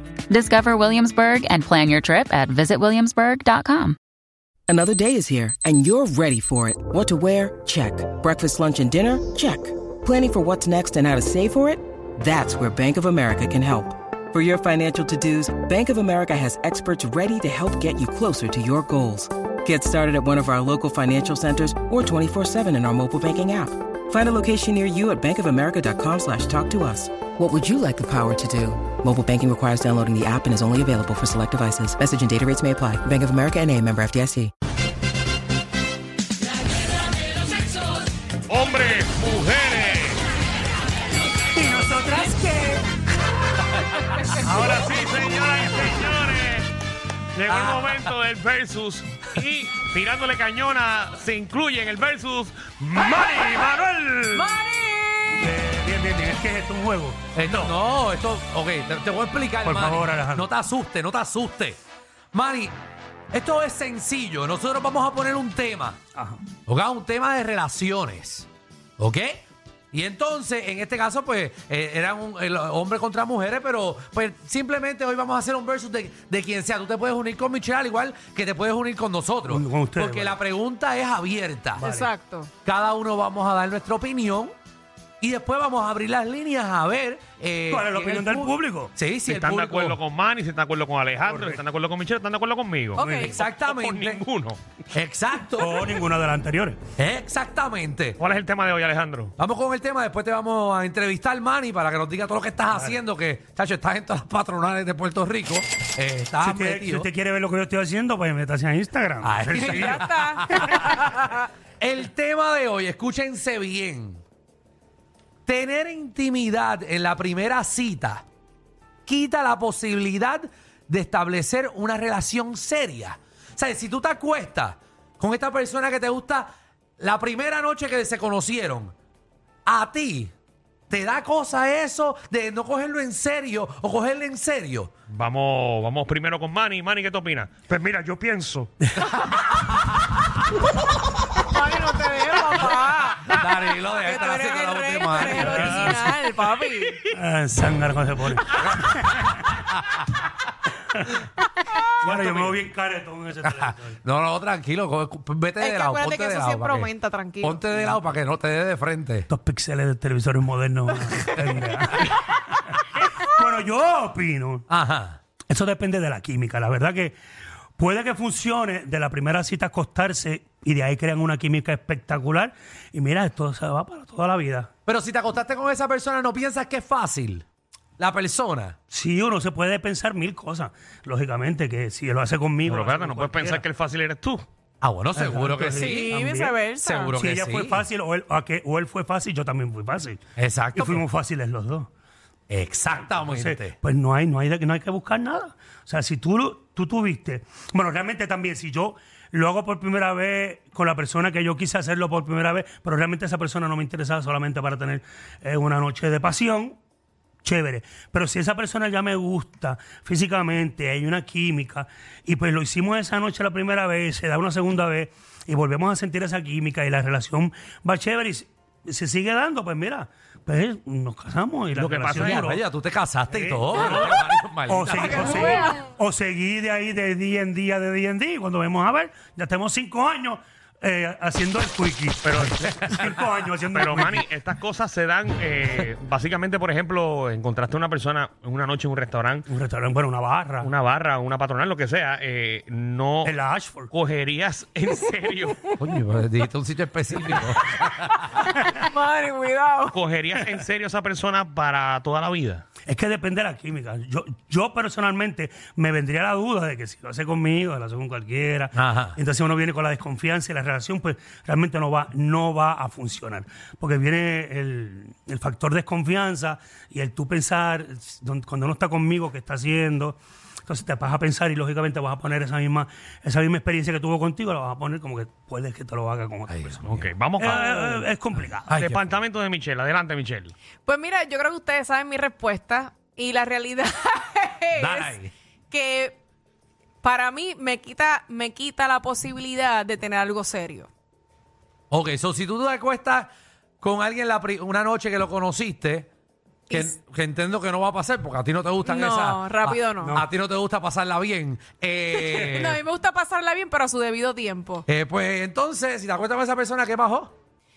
Discover Williamsburg and plan your trip at visitwilliamsburg.com. Another day is here, and you're ready for it. What to wear? Check. Breakfast, lunch, and dinner? Check. Planning for what's next and how to save for it? That's where Bank of America can help. For your financial to-dos, Bank of America has experts ready to help get you closer to your goals. Get started at one of our local financial centers or 24-7 in our mobile banking app. Find a location near you at bankofamerica.com slash talk to us. What would you like the power to do? Mobile banking requires downloading the app and is only available for select devices. Message and data rates may apply. Bank of America and a member FDIC. hombres, mujeres. ¿Y nosotras qué? Ahora sí, señoras y señores. Llegó el momento del versus y tirándole cañona se incluye en el versus Mari Manuel. Eh, bien, bien, bien. Es que es un juego. Esto, no. esto, ok, te, te voy a explicar, Por Mari. favor, Alejandro. No te asustes, no te asustes. Mari, esto es sencillo. Nosotros vamos a poner un tema. ¿ok? Un tema de relaciones. ¿Ok? Y entonces, en este caso, pues, eh, eran un, el hombre contra mujeres, pero pues simplemente hoy vamos a hacer un versus de, de quien sea. Tú te puedes unir con Michelle, al igual que te puedes unir con nosotros. Con- con ustedes, porque vale. la pregunta es abierta. Exacto. Cada uno vamos a dar nuestra opinión y después vamos a abrir las líneas a ver. eh, ¿Cuál es la quién opinión el del pu- público? Sí, sí, Si el están de público. acuerdo con Manny, si están de acuerdo con Alejandro, si Correcto. están de acuerdo con Michelle, están de acuerdo conmigo. Ok. O con Exactamente. ninguno. Exacto. O ninguna de las anteriores. Exactamente. ¿Cuál es el tema de hoy, Alejandro? Vamos con el tema, después te vamos a entrevistar, Manny, para que nos diga todo lo que estás haciendo, que, chacho, estás en todas las patronales de Puerto Rico. eh, estás Si usted, si metido. Ah, usted quiere ver lo que yo estoy haciendo, pues métase a Instagram. Ay. Sí. Ya está. El tema de hoy, escúchense bien. Tener intimidad en la primera cita quita la posibilidad de establecer una relación seria. O sea, si tú te acuestas con esta persona que te gusta la primera noche que se conocieron, a ti te da cosa eso de no cogerlo en serio o cogerlo en serio. Vamos, vamos primero con Manny. Manny, ¿qué te opinas? Pues mira, yo pienso. Papi, no te veo, papá. Danilo, deja Que tú estar eres haciendo el la voz de rey, tú Mario. eres el original, papi. Ah, Sangar cuando se pone. bueno, yo me veo bien caretón en ese televisor. No, no, tranquilo, co- co- vete Es de que lado. acuérdate Ponte que de eso lado. siempre pa' que- aumenta, tranquilo. Ponte de lado para que no te dé de frente. Estos píxeles de televisores modernos. bueno, yo opino. Ajá. Eso depende de la química. La verdad que puede que funcione de la primera cita acostarse y de ahí crean una química espectacular. Y mira, esto se va para toda la vida. Pero si te acostaste con esa persona, ¿no piensas que es fácil? La persona. Sí, uno se puede pensar mil cosas. Lógicamente que si lo hace conmigo. Pero lo hace espérate, con no puedes cualquiera. pensar que el fácil eres tú. Ah, bueno, seguro que Exacto, sí. Y También. viceversa. Seguro Si que ella sí. fue fácil o él, o que- o él fue fácil, yo también fui fácil. Exacto. Y fuimos fáciles los dos. Exactamente. Entonces, pues no hay, no hay, de- no hay que buscar nada. O sea, si tú, lo- tú tuviste, bueno, realmente también, si yo lo hago por primera vez con la persona que yo quise hacerlo por primera vez, pero realmente esa persona no me interesaba solamente para tener eh, una noche de pasión, chévere. Pero si esa persona ya me gusta físicamente, hay una química, y pues lo hicimos esa noche la primera vez, se da una segunda vez, y volvemos a sentir esa química y la relación va chévere y se- se sigue dando, pues mira, pues nos casamos y la Lo que pasa relación es- Ya, duró. vaya, tú te casaste y Sí. Ah. Oh, todo. Maldita O seguí, o, seguí, o seguí de ahí de día en día, de día en día. Y cuando vemos a ver, ya tenemos cinco años eh, haciendo el quickie. Pero, cinco años haciendo Pero, el quickie. Manny, estas cosas se dan eh, básicamente, por ejemplo, encontraste a una persona una noche en un restaurante, Un restaurante, bueno, una barra. una barra, una patronal, lo que sea. eh, no En la Ashford. cogerías en serio. Coño, pero dijiste un sitio específico. Madre, cuidado. ¿Cogerías en serio a esa persona para toda la vida? Es que depende de la química. Yo, yo personalmente me vendría la duda de que si lo hace conmigo, lo hace con cualquiera. Ajá. Entonces uno viene con la desconfianza y la relación, pues realmente no va, no va a funcionar. Porque viene el, el factor desconfianza y el tú pensar, don- cuando uno está conmigo, qué está haciendo. Entonces te vas a pensar y lógicamente vas a poner esa misma, esa misma experiencia que tuvo contigo, la vas a poner como que puedes que te lo haga con otra Ay, persona. Ok, vamos Eh, para eh, eh, es complicado. Ay, qué departamento de Michelle. Adelante, Michelle. Pues mira, yo creo que ustedes saben mi respuesta y la realidad es Dale. que para mí me quita, me quita la posibilidad de tener algo serio. Ok, so si tú te acuestas con alguien la pri- una noche que lo conociste, que, Es- que entiendo que no va a pasar porque a ti no te gustan No, esas. rápido a- no. A ti no te gusta pasarla bien. Eh, No, a mí me gusta pasarla bien, pero a su debido tiempo. eh, pues entonces, si te acuestas con esa persona, ¿qué pasó?